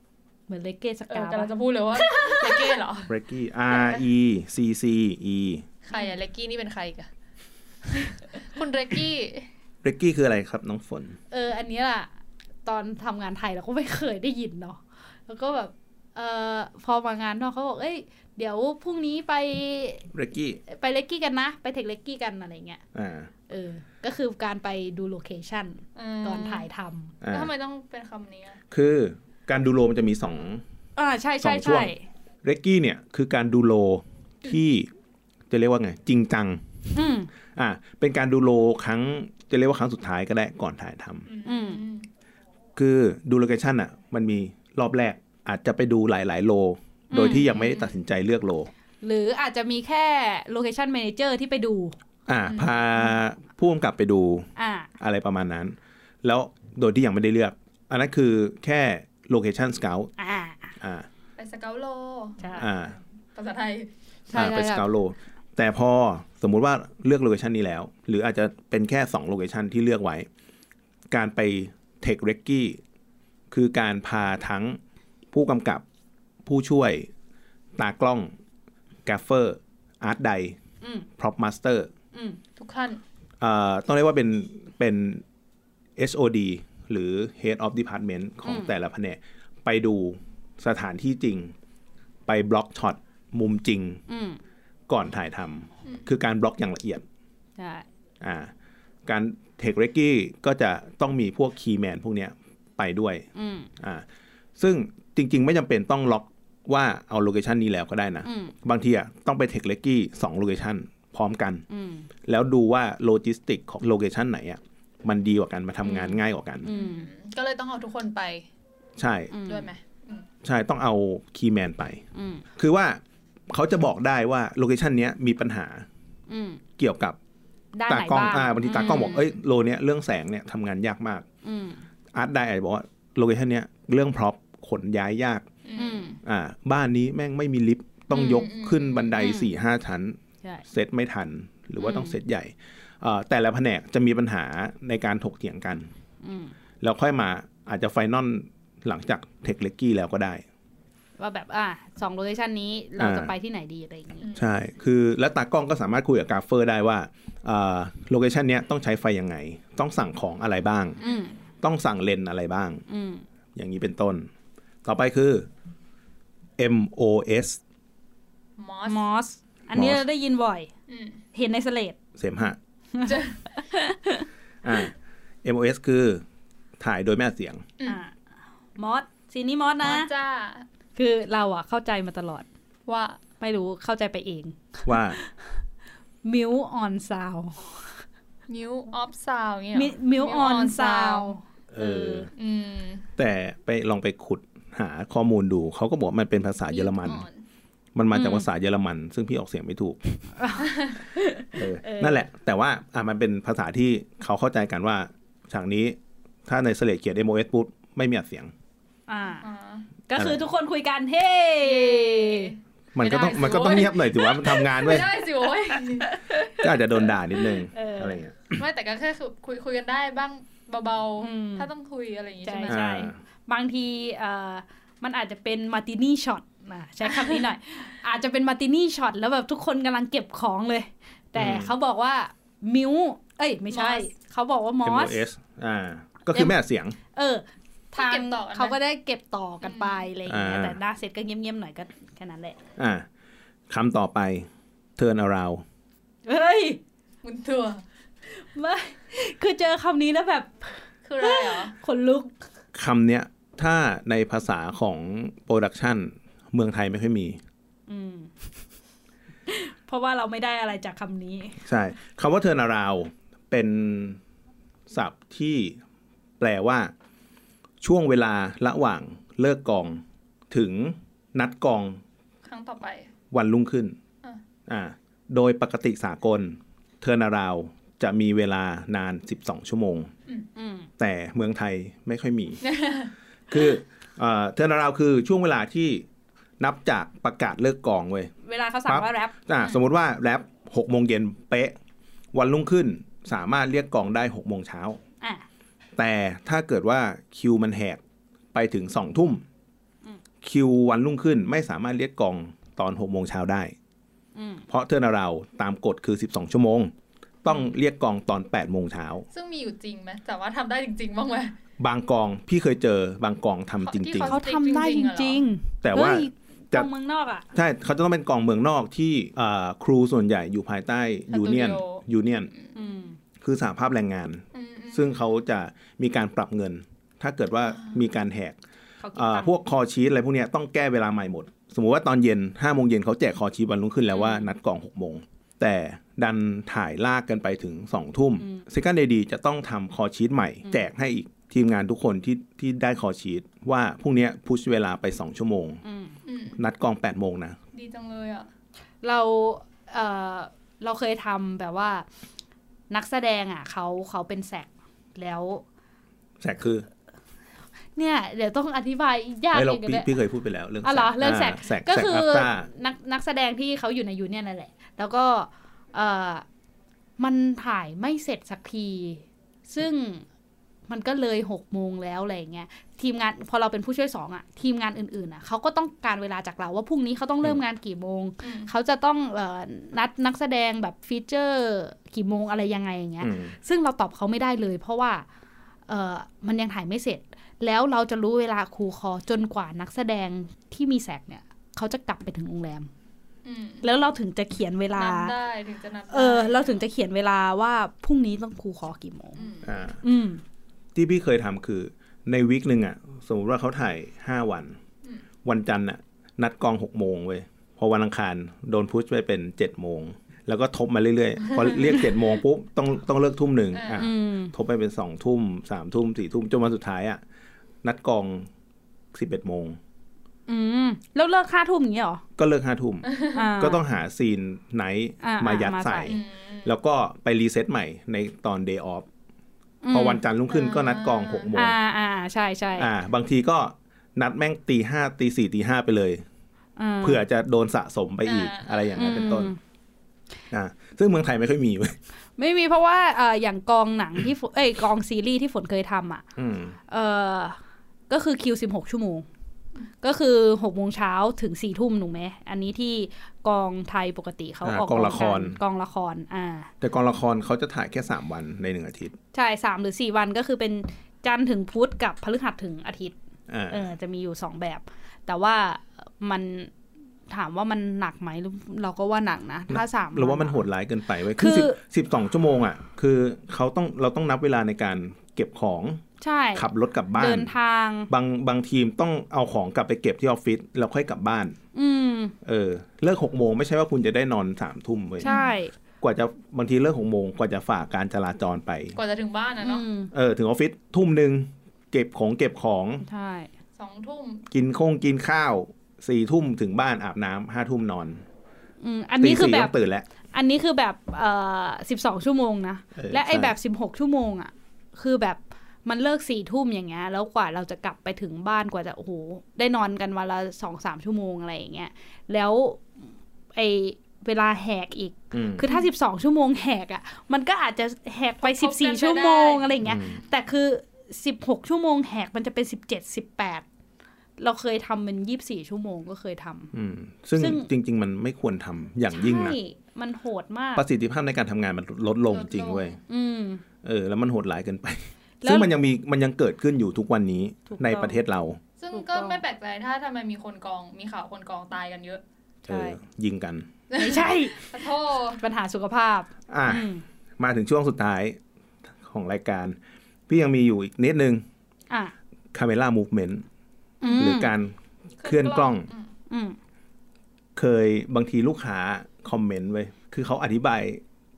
เหมือนเลเก้ส เอาอกว กำลังจะพูดเลยว่า เลกเก้เหรอ เรกกี้ R E C C E ใครอะเลกกี้นี่เป็นใครอีกันคุณเลกกี้ เรกกี้คืออะไรครับน้องฝน เออ อันนี้ล่ะ ตอนทำงานไทยเราก็ไม่เคยได้ยินเนาะ แล้วก็แบบเออพอมางานนอกเขาบอกเอ้ยเดี๋ยวพรุ่งนี้ไป เรกกี้ ไปเลกกี้กันนะ ไปเทคเลกกี้กันอะไรเงี้ย อ่า เออก็คือการไปดูโลเคชั่นก่อนถ่ายทำ อ่า แล้วทำไมต้องเป็นคำนี้อะ คือการดูโลมันจะมีสอง อ่าใช่ สอ ใช่ งช่วง ใช่ เรกกี้เนี่ยคือการดูโลที่จะเรียกว่าไง จริงจัง อืม อ่าเป็นการดูโลครั้งจะเรียกว่าครั้งสุดท้ายก็ได้ก่อนถ่ายทำ อืม คือดูโลเคชันอ่ะ มันมีรอบแรกอาจจะไปดูหลาย ๆ โล โดยที่ยังไม่ได้ตัดสินใจเลือกโล หรืออาจจะมีแค่โลเคชั่น m ม n เจอร์ที่ไปดู อ่า พาผู้กำกับไปดู อ่า อะไรประมาณนั้น แล้วโดยที่ยังไม่ได้เลือก อันนั้นคือแค่โลเคชันสเกล อ่า อ่า ไปสเกลโล ใช่ อ่า ภาษาไทย ใช่ อ่าเป็นสใช่ใช่ เกลโลแต่พอสมมุติว่าเลือกโลเคชันนี้แล้ว หรืออาจจะเป็นแค่2โลเคชันที่เลือกไว้ การไปเทคเรกกี้คือการพาทั้งผู้กำกับผู้ช่วยตากล้องกราฟเฟอร์อาร์ตได อืม พร็อพมาสเตอร์ อืม ทุกท่าน เอ่อต้องเรียกว่าเป็นเป็น SOD หรือ Head of Department ของแต่ละแผนกไปดูสถานที่จริง ไปบล็อกช็อตมุมจริง อืม ก่อนถ่ายทำคือการบล็อกอย่างละเอียด ใช่ อ่าการเทคเรกกี้ก็จะต้องมีพวกคีย์แมนพวกเนี้ยไปด้วย อืม อ่าซึ่งจริง ๆ ไม่จำเป็นต้องล็อกว่าเอาโลเคชันนี้แล้วก็ได้นะ อืม บางทีอ่ะต้องไปเทคเรกกี้สองโลเคชันพร้อมกัน อืม แล้วดูว่าโลจิสติกของโลเคชันไหนอ่ะมันดีกว่ากันมาทำงานง่ายกว่ากัน อืม อืมก็เลยต้องเอาทุกคนไป ใช่ อืม ด้วยไหมอืม ใช่ต้องเอาคีย์แมนไป อืม คือว่าเขาจะบอกได้ว่าโลเคชันเนี้ยมีปัญหา อืม เกี่ยวกับ ได้ ตา ไหน กล้อง บ้าง อ่าบางทีตากล้องบอกเอ้ยโลเนี้ยเรื่องแสงเนี้ยทำงานยากมาก อืม อาร์ตได้อาจจะบอกว่าโลเคชันเนี้ยเรื่องพร็อพขนย้ายยาก อืม อ่าบ้านนี้แม่งไม่มีลิฟต์ต้องยกขึ้นบันได อืม สี่ห้าชั้น ใช่ เซตไม่ทันหรือว่า อืม ต้องเซตใหญ่เอ่อแต่ละแผนกจะมีปัญหาในการถกเถียงกัน อืม แล้วค่อยมาอาจจะไฟนอลหลังจากเทคเลกกี้แล้วก็ได้ ว่าแบบอ่าสองโลเคชันนี้เราจะ อ่า ไปที่ไหนดีอะไรอย่างงี้ ใช่ คือแล้วตากล้องก็สามารถคุยกับกราฟเฟอร์ได้ว่าโลเคชันเนี้ยต้องใช้ไฟยังไง ต้องสั่งของอะไรบ้าง อืม ต้องสั่งเลนส์อะไรบ้าง อืม อย่างนี้เป็นต้น ต่อไปคือ MOS มอส มอส อันนี้ Moss เราได้ยินบ่อย อืม เห็นในสเลด เสมหะอ่า MOS คือถ่ายโดยไม่อัดเสียง อ่ามอสซีนนี้มอส มอ นะ สจ้า คือเราอ่ะเข้าใจมาตลอด ว่า ไม่รู้เข้าใจไปเอง ว่า มิวออนซาว นิ้วออฟซาวเนี่ยเหรอ มิว Mute ออน on ซาว sound เออ อืม แต่ไปลองไปขุดหาข้อมูลดู เขาก็บอกมันเป็นภาษาเยอรมัน มันมาจากภาษาเยอรมัน ซึ่งพี่ออกเสียงไม่ถูกเออนั่นแหละ แต่ว่าอ่ะมันเป็นภาษาที่เขาเข้าใจกันว่าฉากนี้ถ้าในเสเลดเขียน MOS ปุ๊บไม่มีอัดเสียง อ่า อ่า ก็คือทุกคนคุยกันเฮ้ มันก็ต้อง ไม่ได้สิ มันก็ต้อง โว้ย เงียบหน่อยถือว่ามันทำงานด้ว ไม่ ย ได้สิโว้ย ก็อาจจะโดนด่านิดนึง เอออ อะไรเงี้ย ไม่แต่ก็แค่คุยคุยกันได้บ้างเบา อืม ๆ ถ้าต้องคุยอะไรอย่างงี้ ใช่ ใช่ไหม อ่า บางทีเอ่อมันอาจจะเป็นมาร์ตินี่ช็อตนะใช้คำนี้หน่อย อาจจะเป็นมาร์ตินี่ช็อตแล้วแบบทุกคนกำลังเก็บของเลย แต่เขาบอกว่ามิวเอ้ยไม่ใช่ เขาบอกว่าม เอ็ อ มโอ ส เอสอ่า ก็คือ M- ไม่อัดเสียง เออ ทางเขาก็ได้เก็บต่อกันไปอะไรอย่างเงี้ย อ่า แต่หน้าเซตก็เงียบๆหน่อยก็แค่นั้นแหละ อ่าคำต่อไป turn around เฮ้ย หมุนตัว ไม่คือเจอคำนี้แล้วแบบ คืออะไรเหรอ ขนลุก คำเนี้ยถ้าในภาษาของโปรดักชันเมืองไทยไม่ค่อยมี อืม เพราะว่าเราไม่ได้อะไรจากคำนี้ ใช่คำว่าเทอร์นาราวเป็นศัพท์ที่แปลว่า ช่วงเวลาระหว่างเลิกกอง ถึงนัดกอง ครั้งต่อไป วันรุ่งขึ้น อ่ะ อ่าโดยปกติสากลเทอร์นาราวจะมีเวลานาน 12 ชั่วโมง อืม แต่เมืองไทยไม่ค่อย มี คือเอ่อเทอร์นาราวคือช่วงเวลาที่นับจากประกาศเลิกกองเว้ย เวลาเขาสั่งว่าแรป อ่ะสมมติว่าแรปหกโมงเย็นเป๊ะ วันรุ่งขึ้น สามารถเรียกกองได้หกโมงเช้า อ่ะ แต่ถ้าเกิดว่าคิวมันแหกไปถึงสองทุ่ม อืม คิววันรุ่งขึ้นไม่สามารถเรียกกองตอนหกโมงเช้าได้ อืม เพราะเทอร์นาเราวด์ตามกฎคือ 12 ชั่วโมง ต้องเรียกกองตอน8โมงเช้า ซึ่งมีอยู่จริงไหมแต่ว่าทำได้จริง ๆ บ้างไหม บางกองพี่เคยเจอบางกองทำจ ที่ ริง เขา เขาทำได้จริง ๆ ๆ แต่ว่า เฮ้ย จะ ของเมืองนอกอ่ะ ใช่เขาจะต้องเป็นกองเมืองนอกที่เอ่อครูส่วนใหญ่อยู่ภายใต้ สตูดิยูโอเนียนยูเนียน อืม คือสหภาพแรงงาน อืมอืม ซึ่งเขาจะมีการปรับเงิน ถ้าเกิดว่ามีการแหก เขาคิด เอ่อ ตังค์ พวกคอชีสอะไรพวกเนี้ยต้องแก้เวลาใหม่หมด สมมุติว่าตอนเย็น5โมงเย็นเขาแจกคอชีสวันรุ่งขึ้นแล้วว่านัดกอง6โมงแต่ดันถ่ายลากกันไปถึง2ทุ่ม อืม ซ e กันเดดีจะต้องทำคอชีตใหม่ อืม แจกให้อีกทีมงานทุกคนที่ที่ได้คอชีตว่าพรุ่งเนี้ยพุชเวลาไป 2 ชั่วโมง อืม อืม นัดกอง 8 โมงนะ ดีจังเลยอ่ะ เราเออเราเคยทำแบบว่านักแสดงอ่ะเขาเขาเป็นแสกแล้ว แสกคือ เนี่ย เดี๋ยวต้องอธิบายอีกยาก ไอ้ยเรา อีก พี่ เลย พี่เคยพูดไปแล้ว เรื่อง อ๋อเหรอเรื่องแสก าแสก ก็ แสก คือ อัพต้า นักนักแสดงที่เขาอยู่ในยูเนี่ยนนั่นแหละ แล้วก็เออมันถ่ายไม่เสร็จสักที ซึ่งมันก็เลยหกโมงแล้วอะไรอย่างเงี้ยทีมงานพอเราเป็นผู้ช่วยสองอ่ะทีมงานอื่นๆอ่ะเขาก็ต้องการเวลาจากเราว่าพรุ่งนี้เขาต้องเริ่มงานกี่โมง อืม เขาจะต้องเอ่อนัดนักแสดงแบบฟีเจอร์กี่โมงอะไรยังไงอย่างเงี้ย อืม ซึ่งเราตอบเขาไม่ได้เลย เพราะว่าเอ่อมันยังถ่ายไม่เสร็จ แล้วเราจะรู้เวลาครูคอจนกว่านักแสดงที่มีแสกเนี่ย เขาจะกลับไปถึงโรงแรม อืม แล้วเราถึงจะเขียนเวลา นัดได้ถึงจะนัดได้ เออ เราถึงจะเขียนเวลาว่าพรุ่งนี้ต้องครูคอกี่โมง อืม อ่า อืม ที่พี่เคยทำคือในวิกหนึ่งอ่ะ สมมติว่าเขาถ่าย 5 วัน วันจันทร์อ่ะ นัดกอง 6 โมงเว้ยพอวันอังคารโดนพุชไปเป็น 7 โมง แล้วก็ทบมาเรื่อยๆ พอเรียก 7 โมงปุ๊บต้องต้องเลิกทุ่มหนึ่งอ่ะ อืม ทบไปเป็นสองทุ่มสามทุ่มสี่ทุ่มจนวันสุดท้ายอะ่ะ นัดกองสิบเอ็ดโมง อืม แล้วเลิกค่าทุ่มอย่างเงี้ยเหรอ ก็เลิกห้าทุ่ม า ก็ต้องหาซีนไหน อ่าม มายัด มาใส่ ใส่ อืม แล้วก็ไปรีเซ็ตใหม่ในตอนเดย์ออฟพอวันจันทร์รุ่งขึ้น อ่า ก็นัดกองหกโมง อ่าอ่าใช่ใช่ อ่า บางทีก็นัดแม่งตีห้าตีสี่ตีห้าไปเลย า เผื่อจะโดนสะสมไปอีก อ่า อะไรอย่างนั้นเป็นต้น อืม อ่าซึ่งเมืองไทยไม่ค่อยมีเว้ย ไม่มีเพราะว่าเอออย่างกองหนังที่ฝนเอ้ยกองซีรีส์ที่ฝนเคยทำอ่ะ อืม เออก็คือคิวสิบหกชั่วโมง ก็คือหกโมงเช้าถึงสี่ทุ่มหนูไหมอันนี้ที่กองไทยปกติเขา า ออก กองละคร นกองละครอ่า แต่กองละครเขาจะถ่ายแค่สามวันในหนึ่งอาทิตย์ ใช่สามหรือสี่วันก็คือเป็นจันทร์ถึงพุธกับพฤหัสถึงอาทิตย์ อ่า เออจะมีอยู่สองแบบ แต่ว่ามันถามว่ามันหนักไหมเราก็ว่าหนักนะถ้าสาม เราว่ามันโหดร้ายเกินไปเว้ยคือสิบสองชั่วโมงอ่ะ คือเขาต้องเราต้องนับเวลาในการเก็บของ ใช่ ขับรถกลับบ้า เดิ น นทาง บางบางทีมต้องเอาของกลับไปเก็บที่ออฟฟิศแล้วค่อยกลับบ้าน อืม เออ เลิกหกโมงไม่ใช่ว่าคุณจะได้นอนสามทุ่มเว้ย ใช่ กว่าจะบางทีเลิกหกโมงกว่าจะฝ่าการจราจรไป กว่าจะถึงบ้านนะเนาะ อืม เออ ถึงออฟฟิศทุ่มหนึ่งเก็บของเก็บของ ใช่ สองทุ่ม กินคงกินข้าวสี่ทุ่มถึงบ้านอาบน้ำห้าทุ่มนอน อืมอันนี้คือ ตีสี่ แบ ต้ บ งตื่นแล้ว อันนี้คือแบบเอ่อสิบสองชั่วโมงนะ เออ และไอ ใช่ แบบสิบหกชั่วโมงอ่ะ คือแบบมันเลิกสี่ทุ่มอย่างเงี้ย แล้วกว่าเราจะกลับไปถึงบ้านกว่าจะโอ้โหได้นอนกันวันละสองสามชั่วโมงอะไรอย่างเงี้ย แล้วไอเวลาแหกอีก อืม คือถ้าสิบสองชั่วโมงแหกอ่ะ มันก็อาจจะแหกไปสิบสี่ชั่วโมงอะไรอย่างเงี้ย อืม แต่คือสิบหกชั่วโมงแหกมันจะเป็นสิบเจ็ดสิบแปด เราเคยทำเป็นยี่สิบสี่ชั่วโมงก็เคยทำ อืมซึ่ง ซึ่ง จริง ๆ มันไม่ควรทำอย่างยิ่งนะ ใช่มันโหดมาก ประสิทธิภาพในการทำงานมันลดลงจริงเว้ย อืม เออแล้วมันโหดร้ายเกินไป แล้ว ซึ่งมันยังมีมันยังเกิดขึ้นอยู่ทุกวันนี้ ถูกต้อง ในประเทศเรา ซึ่ง ถูกต้ ก็ อง ไม่แปลกใจถ้าทำไมมีคนกองมีข่าวคนกองตายกันเยอะ เอ ใช่ อยิงกัน ไม่ใช่ ขอโท ษ ปัญหาสุขภาพ อ่ะ อืม มาถึงช่วงสุดท้ายของรายการ พี่ยังมีอยู่อีกนิดนึง อ่ะ Camera Movement อืม หรือการเคลื่อนกล้อง ม อืม เคยบางทีลูกค้าคอมเมนต์ไว้ยคือเขาอธิบาย